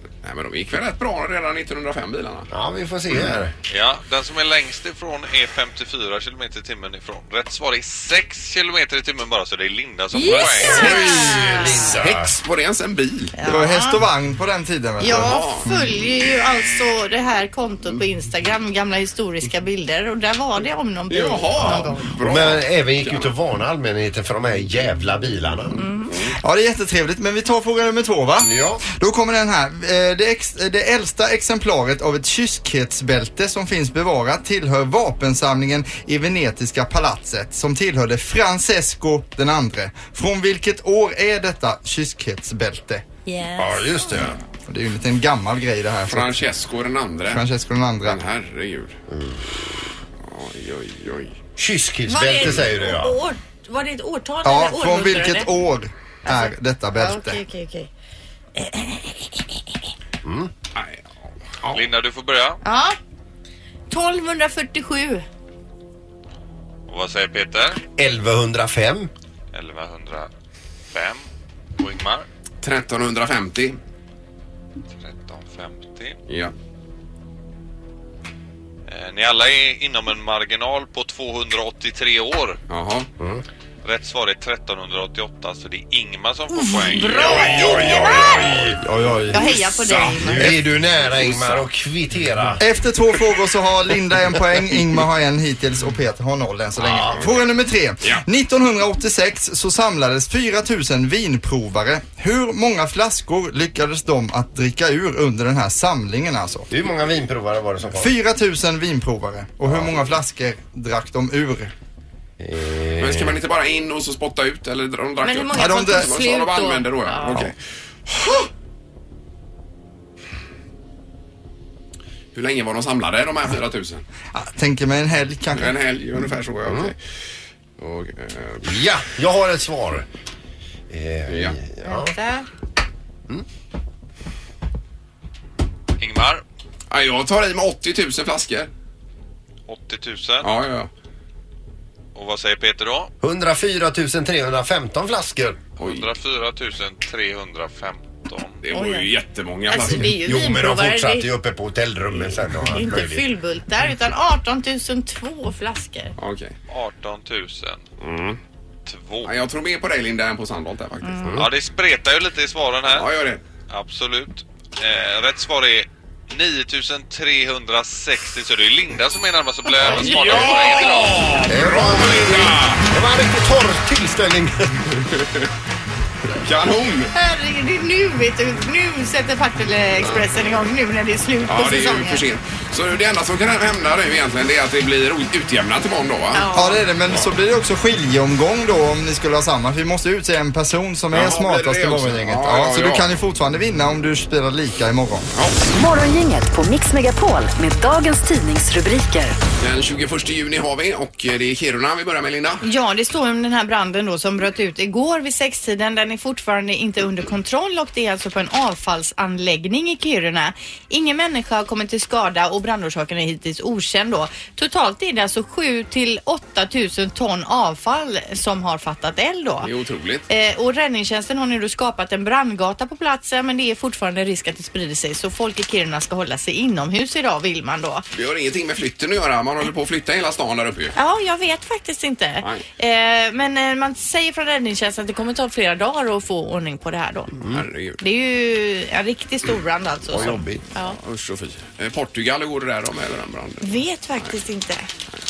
Nej men de gick väl rätt bra redan 1905 bilarna? Ja, vi får se här. Ja, den som är längst ifrån är 54 km i timmen ifrån. Rätt svar är 6 km i timmen bara så det är Linda som får poäng. Sex, var det ens en bil? Det var häst och vagn på den tiden. Vet du. Jag följer ju alltså det här kontot på Instagram, gamla historiska bilder och där var det om någon bil någon Jaha, gång. bra. Men även gick ut och varnade allmänheten för de här jävla bilarna. Mm. Ja, det är jättetrevligt. Men vi tar fråga nummer två, va? Ja. Då kommer den här. Eh, Det, ex, det äldsta exemplaret av ett kyskhetsbälte som finns bevarat tillhör vapensamlingen i Venetiska palatset som tillhörde Francesco den andre. Från vilket år är detta kyskhetsbälte? Yeah. Ja, just det. Och Det är ju en liten gammal grej det här. Francesco den andre. Francesco den andre. Men herregud. Oj, oj, oj. Kyskhetsbälte säger du ja. År, var det ett årtal Ja, eller från århundrade? vilket år är Alltså, detta Ja, bälte? Okej, okej, okej. Nej, ja. Linda, du får börja. Ja. 1247. Och vad säger Peter? 1105. 1105. Och Ingmar? 1350. 1350. Ja. Eh, ni alla är inom en marginal på 283 år. Jaha. Rätt svar är 1388 så det är Ingmar som får poäng. Oj, oj, oj, oj. Oj, oj. Jag hejar på dig. Nu är du nära Ingmar och kvittera. Efter två frågor så har Linda en poäng, Ingmar har en hittills och Peter har noll än så länge. Fråga nummer tre. Ja. 1986 så samlades 4000 vinprovare. Hur många flaskor lyckades de att dricka ur under den här samlingen alltså? Hur många vinprovare var det som kom? 4000 vinprovare och hur många flaskor drack de ur? Men ska man inte bara in och så spotta ut eller de drack Men hur upp? många Ja, de som där- tog Så de slut då? använde då ja. Ja. Okej. Hur länge var de samlade de här 4000? Ah, Tänker mig en helg En kanske. helg ungefär så ja. Okej. Och, eh, Ja, jag har ett svar. Eh, ja. Vänta. Ingmar? ja. Jag tar i med 80 000 flaskor. 80 000. Ja, ja, ja. Och vad säger Peter då? 104 315 flaskor. Oj. 104 315. Det var ju Oj. jättemånga Alltså flaskor. det är ju Jo, men de vinprovare. fortsatte Det ju uppe på hotellrummen sen. och allt är inte möjligt. fyllbultar utan 18 002 flaskor. Okej. 18 000. Mm. Två. Ja, jag tror mer på dig Linda än på Sandholt där faktiskt. Mm. Ja, det spretar ju lite i svaren Ja, här. gör det. Absolut. Eh, rätt svar är 9360 så det är Linda som är närmast och blir även smartare på poängen idag. Bra Linda! Eh, Det var en riktigt torr tillställning. Kanon! Herregud, det är nu vet du. Nu sätter Partille Expressen igång nu när det är slut på Ja, det är ju säsongen. för sent. Så det enda som kan hända nu egentligen det är att det blir o- utjämnat imorgon då va? Ja. Ja det är det, men så blir det också skiljeomgång då om ni skulle ha samma. För vi måste utse en person som är Jaha, blir smartast det i det också? morgongänget. Ja, Ja, ja, så du ja. kan ju fortfarande vinna om du spelar lika imorgon. Morgongänget på Mix Megapol med dagens tidningsrubriker. Den 21 juni har vi och eh, det är Kiruna vi börjar med Linda. Ja, det står om den här branden då som bröt ut igår vid sextiden. Den är fortfarande inte under kontroll och det är alltså på en avfallsanläggning i Kiruna. Ingen människa har kommit till skada och brandorsaken är hittills okänd då. Totalt är det alltså 7 till 8 000 ton avfall som har fattat eld då. Det är otroligt. Eh, och räddningstjänsten har nu då skapat en brandgata på platsen men det är fortfarande risk att det sprider sig så folk i Kiruna ska hålla sig inomhus idag vill man då. Det har ingenting med flytten att göra. Man håller på att flytta hela stan där uppe ju. Ja, jag vet faktiskt inte. Eh, men eh, man säger från räddningstjänsten att det kommer ta flera dagar att få ordning på det här då. Herregud. Det är ju en riktig storbrand alltså. Vad jobbigt. Ja. Usch och fy. Eh, Portugal, hur går det där då med den branden? Vet faktiskt inte.